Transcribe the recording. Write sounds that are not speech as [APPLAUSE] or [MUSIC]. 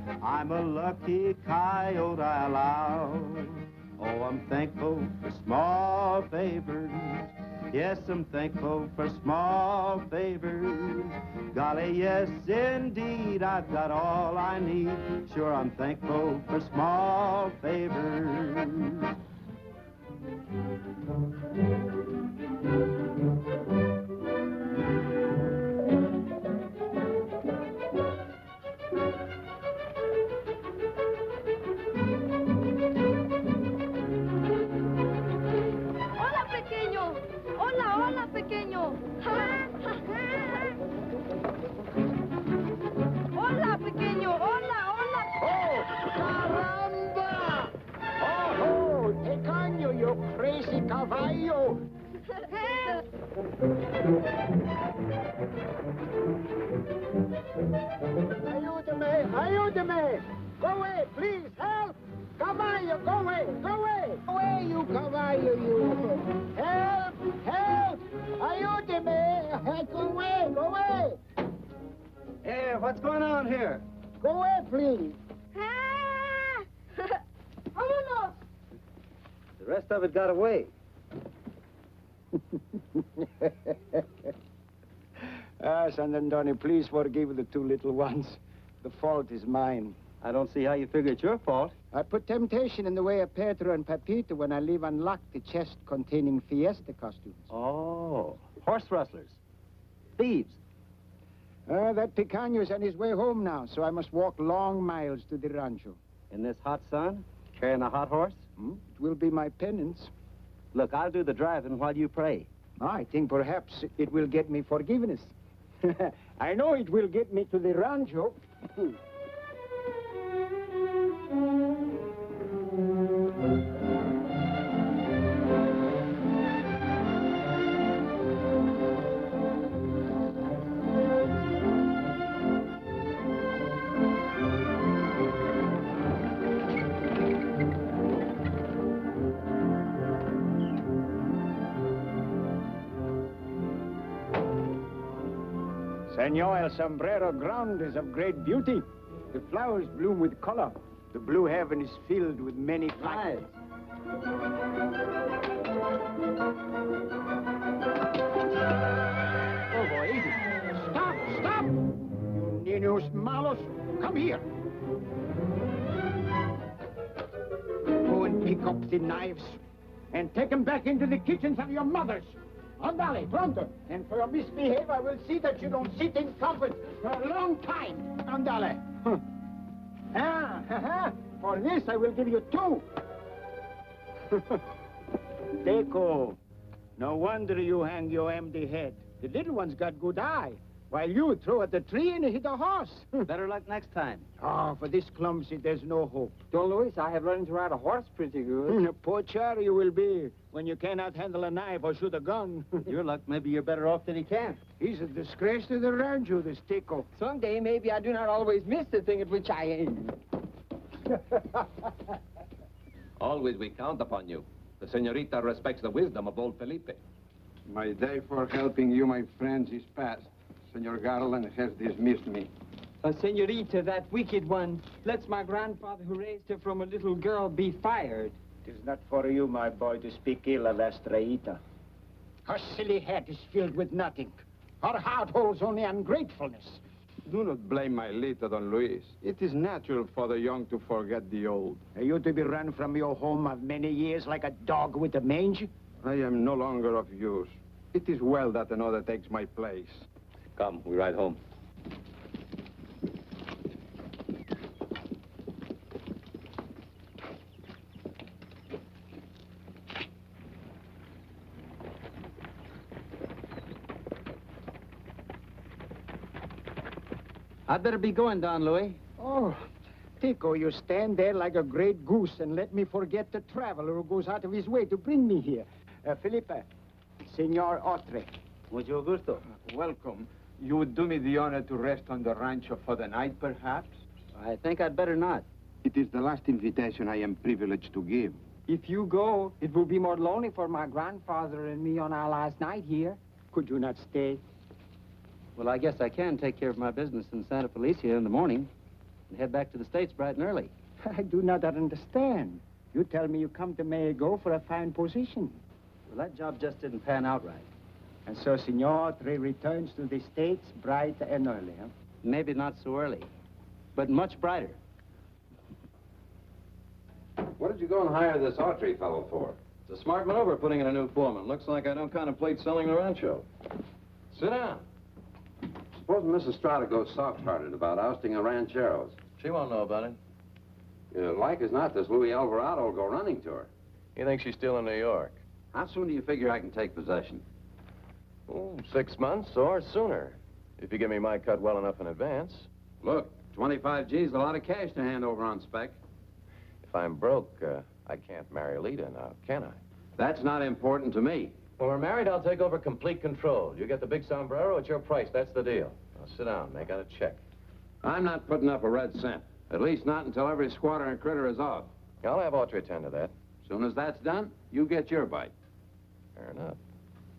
I'm a lucky coyote, I allow. Oh, I'm thankful for small favors. Yes, I'm thankful for small favors. Golly, yes, indeed, I've got all I need. Sure, I'm thankful for small favors. Hola, pequeño. Hola, pequeño. Hola, hola. ¡Oh, ¡Caramba! ¡Oh, Pequeño, you crazy caballo! [LAUGHS] Ayúdame, ayúdame! Go away, please, help! Caballo, go away, go away! Go away, you caballo, you! Help, help! Ayúdame! Go away, go away! Hey, what's going on here? Go away, please! Ah! [LAUGHS] Vámonos. The rest of it got away. [LAUGHS] ah, San Antonio, please forgive the two little ones. The fault is mine. I don't see how you figure it's your fault. I put temptation in the way of Pedro and Pepito when I leave unlocked the chest containing fiesta costumes. Oh, horse rustlers. Thieves. Ah, that Pequeño's on his way home now, so I must walk long miles to the rancho. In this hot sun, carrying a hot horse? Hmm? It will be my penance. Look, I'll do the driving while you pray. I think perhaps it will get me forgiveness. [LAUGHS] I know it will get me to the rancho. [LAUGHS] el sombrero ground is of great beauty. The flowers bloom with color. The blue heaven is filled with many flies. Oh, boy. Stop! Stop! You niños malos, come here. Go and pick up the knives and take them back into the kitchens of your mothers. Andale, pronto. And for your misbehave, I will see that you don't sit in comfort for a long time. Andale. Huh. Ah, ha, [LAUGHS] ha. for this I will give you two. [LAUGHS] Tico, no wonder you hang your empty head. The little one's got good eye, while you threw at the tree and hit a horse. Hmm. Better luck next time. oh, for this clumsy, there's no hope. Don Luis, I have learned to ride a horse pretty good. A poor char you will be when you cannot handle a knife or shoot a gun. [LAUGHS] Your luck, maybe you're better off than he can. He's a disgrace to the rancho, this Tico. Someday, maybe I do not always miss the thing at which I aim. [LAUGHS] Always we count upon you. The senorita respects the wisdom of old Felipe. My day for helping you, my friends, is past. Senor Garland has dismissed me. Uh, senorita, that wicked one, lets my grandfather who raised her from a little girl be fired. It is not for you, my boy, to speak ill of Estrellita. Her silly head is filled with nothing. Her heart holds only ungratefulness. Do not blame my little Don Luis. It is natural for the young to forget the old. Are you to be run from your home of many years like a dog with a mange? I am no longer of use. It is well that another takes my place. Come, we ride home. I'd better be going, Don Luis. Oh, Tico, you stand there like a great goose and let me forget the traveler who goes out of his way to bring me here. Uh, Felipe, Senor Autry. Mucho gusto. Welcome. You would do me the honor to rest on the rancho for the night, perhaps? I think I'd better not. It is the last invitation I am privileged to give. If you go, it will be more lonely for my grandfather and me on our last night here. Could you not stay? Well, I guess I can take care of my business in Santa Felicia in the morning and head back to the States bright and early. [LAUGHS] I do not understand. You tell me you come to Mexico for a fine position. Well, that job just didn't pan out right. And so Senor Autry returns to the States bright and early, huh? Maybe not so early, but much brighter. What did you go and hire this Autry fellow for? It's a smart maneuver putting in a new foreman. Looks like I don't contemplate selling the rancho. Sit down. Suppose Miss Estrada goes soft-hearted about ousting the rancheros. She won't know about it. Uh, like as not, this Luis Alvarado will go running to her. You think she's still in New York? How soon do you figure I can take possession? Oh, six months or sooner. If you give me my cut well enough in advance. Look, 25 G's a lot of cash to hand over on spec. If I'm broke, uh, I can't marry Lita now, can I? That's not important to me. When we're married, I'll take over complete control. You get the big sombrero at your price. That's the deal. Now sit down, make out a check. I'm not putting up a red cent. At least not until every squatter and critter is off. I'll have Autry attend to that. Soon as that's done, you get your bite. Fair enough.